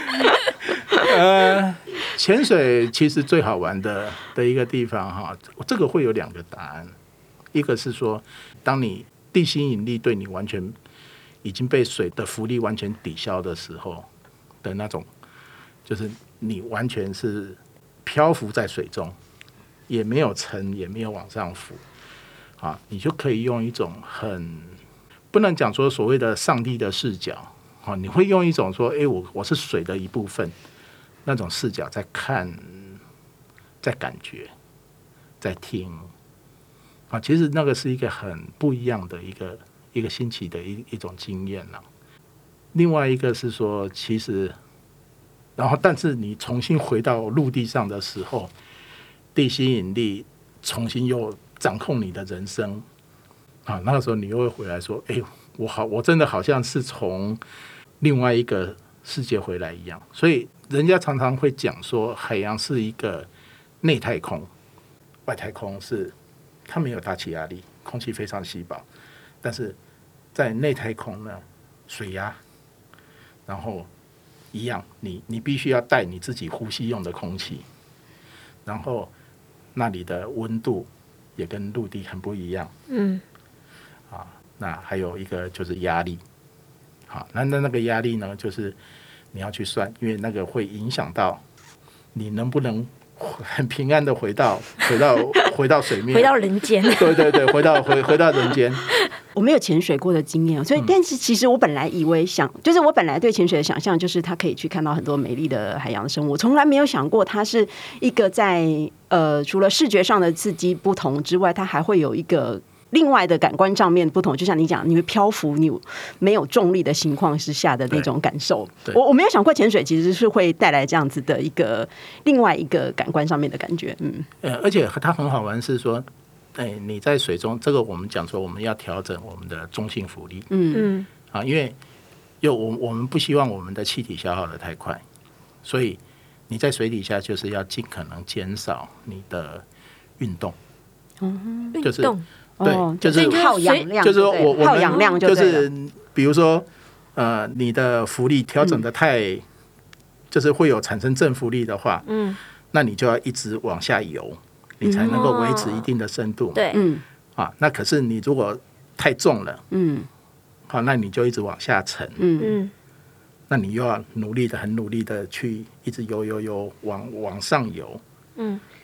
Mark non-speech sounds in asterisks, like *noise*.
呃， *laughs* 潜水其实最好玩的的一个地方哈，这个会有两个答案，一个是说，当你地心引力对你完全已经被水的浮力完全抵消的时候的那种，就是你完全是漂浮在水中，也没有沉，也没有往上浮，啊，你就可以用一种很不能讲说所谓的上帝的视角。啊，你会用一种说，诶，我我是水的一部分，那种视角在看，在感觉，在听啊，其实那个是一个很不一样的一个一个新奇的一一种经验了、另外一个是说，其实，然后但是你重新回到陆地上的时候，地心引力重新又掌控你的人生啊，那个时候你又会回来说，哎、我好，我真的好像是从另外一个世界回来一样。所以人家常常会讲说，海洋是一个内太空，外太空是它没有大气压力，空气非常稀薄，但是在内太空呢，水压，然后一样，你你必须要带你自己呼吸用的空气，然后那里的温度也跟陆地很不一样。 *laughs* 嗯，那还有一个就是压力，好，那那那个压力呢，就是你要去算，因为那个会影响到你能不能很平安的回到回到回到水面，回到人间。对对对，回到回回到人间，我没有潜水过的经验，啊嗯所以但是其实我本来以为想，就是我本来对潜水的想象就是它可以去看到很多美丽的海洋生物，我从来没有想过它是一个在呃除了视觉上的刺激不同之外，它还会有一个。另外的感官上面不同，就像你讲，你会漂浮，你没有重力的情况之下的那种感受。对我我没有想过潜水其实是会带来这样子的一个另外一个感官上面的感觉。嗯，呃，而且它很好玩是说，哎，你在水中，这个我们讲说我们要调整我们的中性浮力，嗯，啊，因为又我我们不希望我们的气体消耗的太快，所以你在水底下就是要尽可能减少你的运动，嗯运就是动对哦，就所是以耗氧量，就是说对不对我我耗们氧量就对了是比如说呃，你的浮力调整的太，嗯就是会有产生正浮力的话，嗯，那你就要一直往下游，你才能够维持一定的深度嘛。对，嗯啊，那可是你如果太重了，嗯好，那你就一直往下沉。嗯嗯，那你又要努力的、很努力的去一直游游游，往往上游，嗯，